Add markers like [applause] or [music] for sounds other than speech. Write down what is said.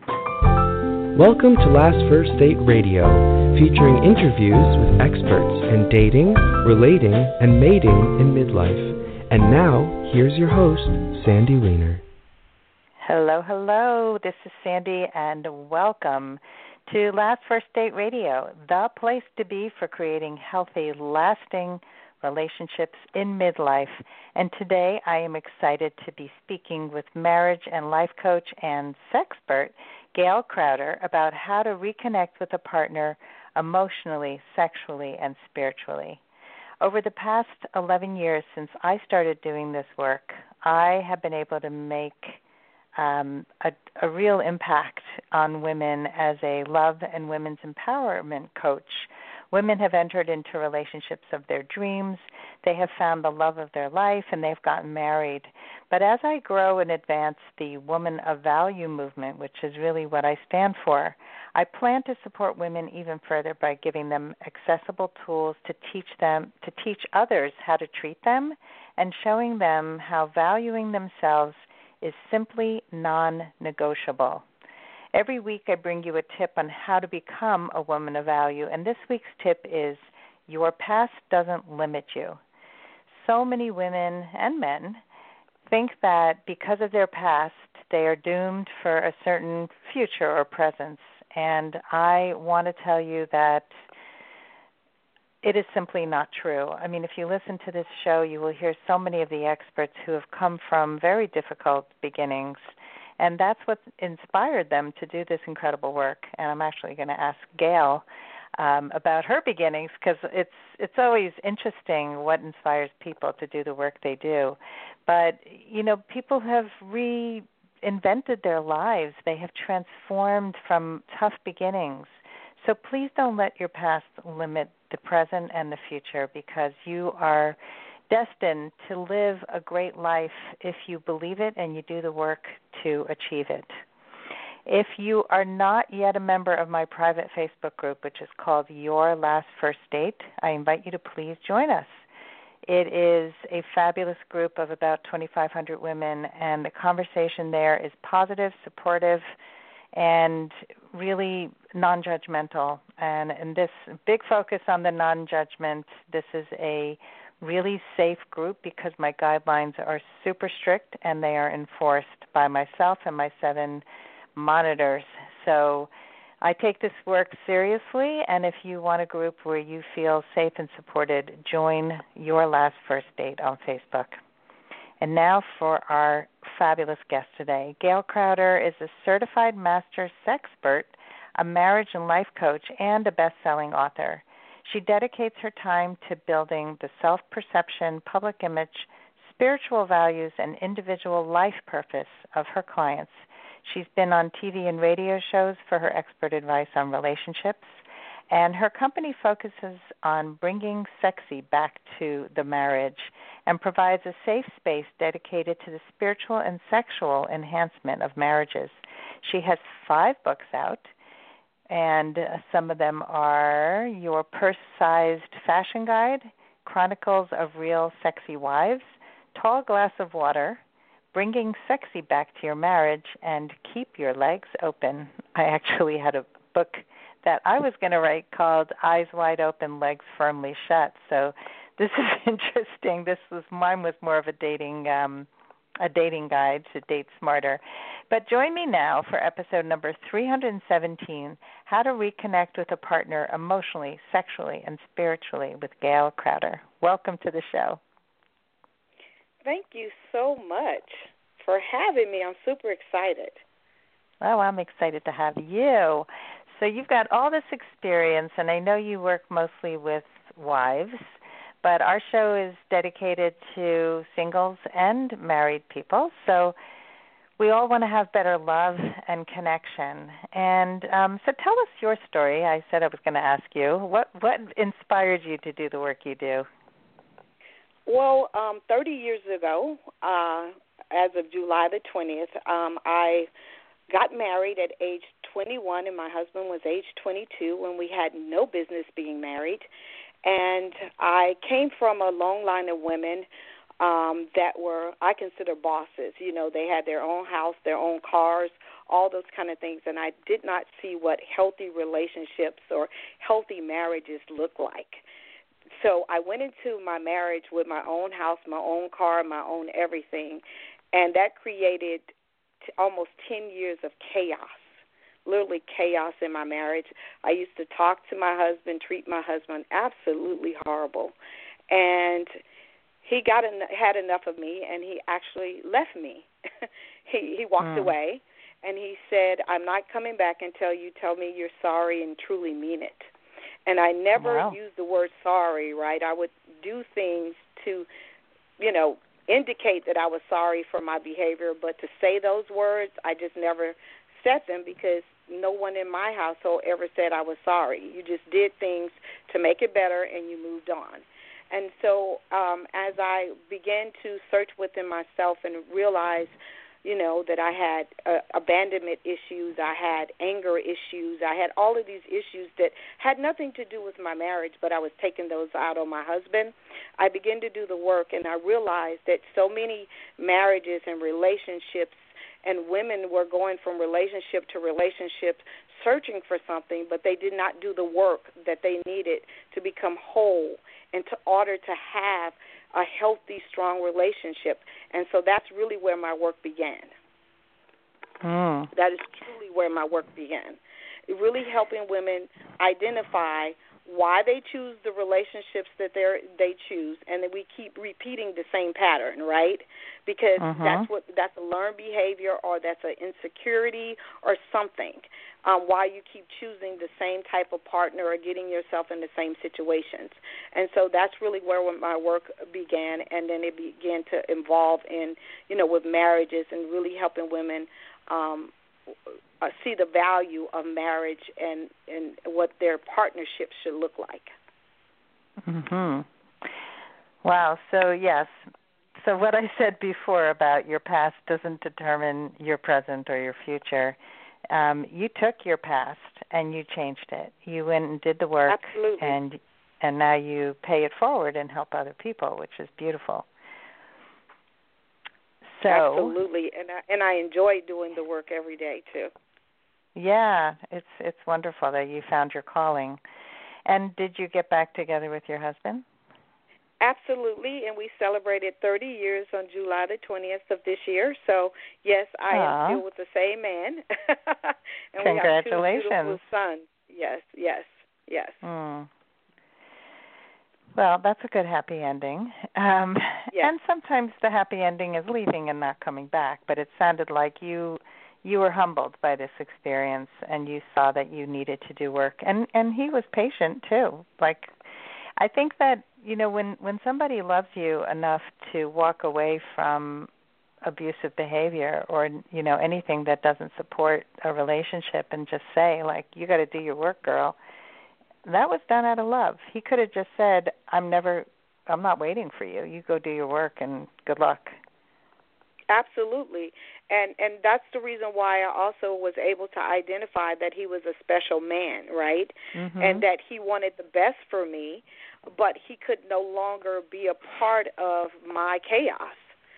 Welcome to Last First Date Radio, featuring interviews with experts in dating, relating, and mating in midlife. And now, here's your host, Sandy Weiner. Hello, hello. This is Sandy, and welcome to Last First Date Radio, the place to be for creating healthy, lasting relationships in midlife. And today I am excited to be speaking with marriage and life coach and sexpert Gail Crowder about how to reconnect with a partner emotionally, sexually, and spiritually. Over the past 11 years since I started doing this work, I have been able to make um, a, a real impact on women as a love and women's empowerment coach Women have entered into relationships of their dreams. They have found the love of their life and they've gotten married. But as I grow and advance the Woman of Value movement, which is really what I stand for, I plan to support women even further by giving them accessible tools to teach them to teach others how to treat them and showing them how valuing themselves is simply non-negotiable. Every week, I bring you a tip on how to become a woman of value, and this week's tip is Your past doesn't limit you. So many women and men think that because of their past, they are doomed for a certain future or presence. And I want to tell you that it is simply not true. I mean, if you listen to this show, you will hear so many of the experts who have come from very difficult beginnings and that's what inspired them to do this incredible work. And I'm actually going to ask Gail um, about her beginnings because it's it's always interesting what inspires people to do the work they do. But you know, people have reinvented their lives. They have transformed from tough beginnings. So please don't let your past limit the present and the future because you are destined to live a great life if you believe it and you do the work to achieve it. If you are not yet a member of my private Facebook group, which is called Your Last First Date, I invite you to please join us. It is a fabulous group of about 2,500 women, and the conversation there is positive, supportive, and really non judgmental. And, and this big focus on the non judgment, this is a really safe group because my guidelines are super strict and they are enforced by myself and my seven monitors. So I take this work seriously, and if you want a group where you feel safe and supported, join Your Last First Date on Facebook. And now for our fabulous guest today. Gail Crowder is a certified master sexpert, a marriage and life coach, and a best selling author. She dedicates her time to building the self perception, public image, spiritual values, and individual life purpose of her clients. She's been on TV and radio shows for her expert advice on relationships, and her company focuses on bringing sexy back to the marriage and provides a safe space dedicated to the spiritual and sexual enhancement of marriages. She has five books out and uh, some of them are Your Purse Sized Fashion Guide, Chronicles of Real Sexy Wives, Tall Glass of Water, Bringing Sexy Back to Your Marriage, and Keep Your Legs Open. I actually had a book that I was going to write called Eyes Wide Open, Legs Firmly Shut. So this is [laughs] interesting. This was mine was more of a dating um a dating guide to date smarter. But join me now for episode number 317 How to Reconnect with a Partner Emotionally, Sexually, and Spiritually with Gail Crowder. Welcome to the show. Thank you so much for having me. I'm super excited. Oh, I'm excited to have you. So, you've got all this experience, and I know you work mostly with wives but our show is dedicated to singles and married people. So we all want to have better love and connection. And um, so tell us your story. I said I was going to ask you what what inspired you to do the work you do. Well, um, 30 years ago, uh, as of July the 20th, um, I got married at age 21, and my husband was age 22 when we had no business being married. And I came from a long line of women um, that were I consider bosses. You know, they had their own house, their own cars, all those kind of things, and I did not see what healthy relationships or healthy marriages look like. So I went into my marriage with my own house, my own car, my own everything, and that created t- almost 10 years of chaos literally chaos in my marriage. I used to talk to my husband, treat my husband absolutely horrible, and he got en- had enough of me, and he actually left me. [laughs] he he walked mm. away, and he said, "I'm not coming back until you tell me you're sorry and truly mean it." And I never wow. used the word sorry. Right? I would do things to, you know, indicate that I was sorry for my behavior, but to say those words, I just never said them because no one in my household ever said I was sorry. You just did things to make it better and you moved on. And so um, as I began to search within myself and realize, you know, that I had uh, abandonment issues, I had anger issues, I had all of these issues that had nothing to do with my marriage, but I was taking those out on my husband. I began to do the work and I realized that so many marriages and relationships and women were going from relationship to relationship searching for something, but they did not do the work that they needed to become whole and to order to have a healthy, strong relationship. And so that's really where my work began. Mm. That is truly where my work began. Really helping women identify why they choose the relationships that they they choose, and that we keep repeating the same pattern, right? Because uh-huh. that's what that's a learned behavior, or that's an insecurity, or something. Um, why you keep choosing the same type of partner or getting yourself in the same situations, and so that's really where my work began, and then it began to involve in you know with marriages and really helping women um, uh, see the value of marriage and and what their partnership should look like. Mhm. Wow. So yes. So what I said before about your past doesn't determine your present or your future. Um, you took your past and you changed it. You went and did the work, Absolutely. and and now you pay it forward and help other people, which is beautiful. So absolutely, and I, and I enjoy doing the work every day too. Yeah, it's it's wonderful that you found your calling. And did you get back together with your husband? Absolutely, and we celebrated 30 years on July the 20th of this year. So, yes, I Aww. am still with the same man. [laughs] and Congratulations. We have two sons. Yes, yes, yes. Mm. Well, that's a good happy ending. Um, yes. And sometimes the happy ending is leaving and not coming back. But it sounded like you you were humbled by this experience, and you saw that you needed to do work. And and he was patient too. Like, I think that you know when when somebody loves you enough to walk away from abusive behavior or you know anything that doesn't support a relationship and just say like you got to do your work girl that was done out of love. He could have just said, "I'm never, I'm not waiting for you. You go do your work and good luck." Absolutely, and and that's the reason why I also was able to identify that he was a special man, right? Mm-hmm. And that he wanted the best for me, but he could no longer be a part of my chaos.